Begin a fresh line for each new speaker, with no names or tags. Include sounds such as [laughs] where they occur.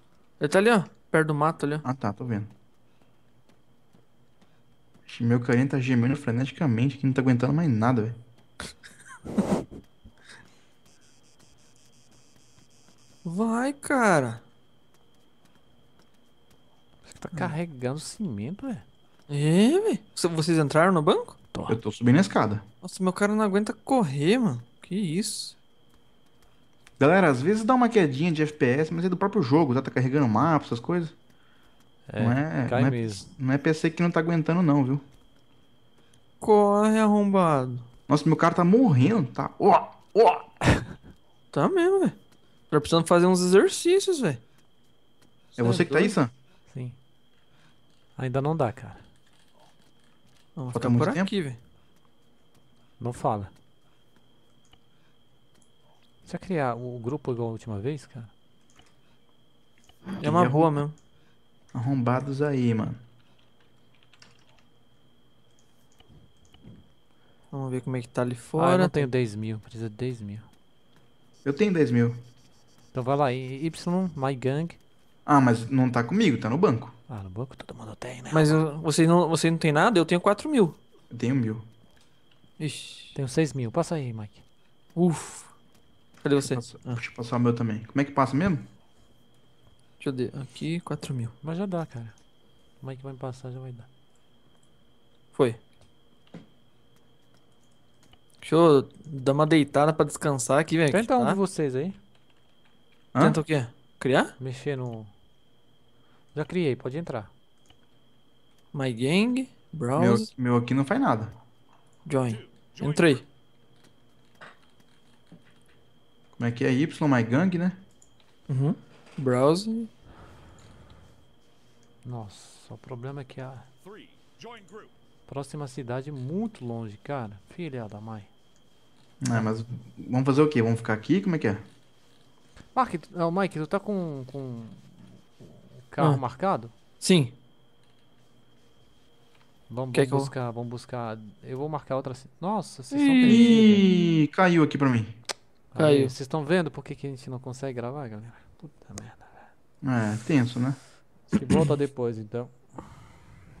Ele tá ali, ó. Perto do mato ali, ó.
Ah, tá, tô vendo. Meu carinha tá gemendo freneticamente, que não tá aguentando mais nada, velho.
Vai, cara.
Que tá carregando cimento, velho.
É, velho. Cê- Vocês entraram no banco?
Tô.
Eu tô subindo a escada.
Nossa, meu cara não aguenta correr, mano. Que isso?
Galera, às vezes dá uma quedinha de FPS, mas é do próprio jogo, tá? Tá carregando mapa, essas coisas.
É,
não é,
cai
não é,
mesmo.
não é PC que não tá aguentando não, viu?
Corre, arrombado.
Nossa, meu cara tá morrendo, tá? Ó, ó. [laughs]
Tá mesmo, velho. Tá precisando fazer uns exercícios, velho.
É você que tá aí, Sam?
Sim. Ainda não dá, cara.
Vamos
Falta
ficar por
muito tempo?
aqui, velho.
Não fala. Você vai criar o grupo igual a última vez, cara?
É uma boa mesmo.
Arrombados aí, mano.
Vamos ver como é que tá ali
Ah, eu
fora.
não tenho 10 mil. Precisa de 10 mil.
Eu tenho 10 mil.
Então vai lá, Y, My Gang.
Ah, mas não tá comigo, tá no banco.
Ah, no banco todo mundo tem, né?
Mas eu- você não, você não tem nada? Eu tenho 4 mil.
Eu tenho mil.
Ixi.
Tenho 6 mil. Passa aí, Mike.
Ufa. Cadê você?
Passa-
Ah,
Deixa eu passar o meu também. Como é que passa mesmo?
Deixa eu ver. Aqui, 4 mil.
Mas já dá, cara. O Mike vai me passar, já vai dar.
Foi. Deixa eu dar uma deitada pra descansar aqui, velho.
Tenta um
tá?
de vocês aí.
Hã?
Tenta o quê? Criar?
Mexer no... Já criei, pode entrar.
My Gang,
Meu,
Browse,
meu aqui não faz nada.
Join. Entrei.
Como é que é Y, my gang, né?
Uhum. Browse.
Nossa, o problema é que a próxima cidade é muito longe, cara. Filha da mãe.
Ah, mas vamos fazer o quê? Vamos ficar aqui? Como é que é?
Mark, não, Mike, tu tá com, com o carro
Ah.
marcado?
Sim.
Vamos,
que eu-
buscar, vamos buscar. Eu vou marcar outra. Nossa, vocês estão perdidos.
Ih, caiu aqui pra mim.
Aí,
Caiu.
Vocês estão vendo por que, que a gente não consegue gravar, galera? Puta merda.
É, tenso, né?
Se volta depois, então.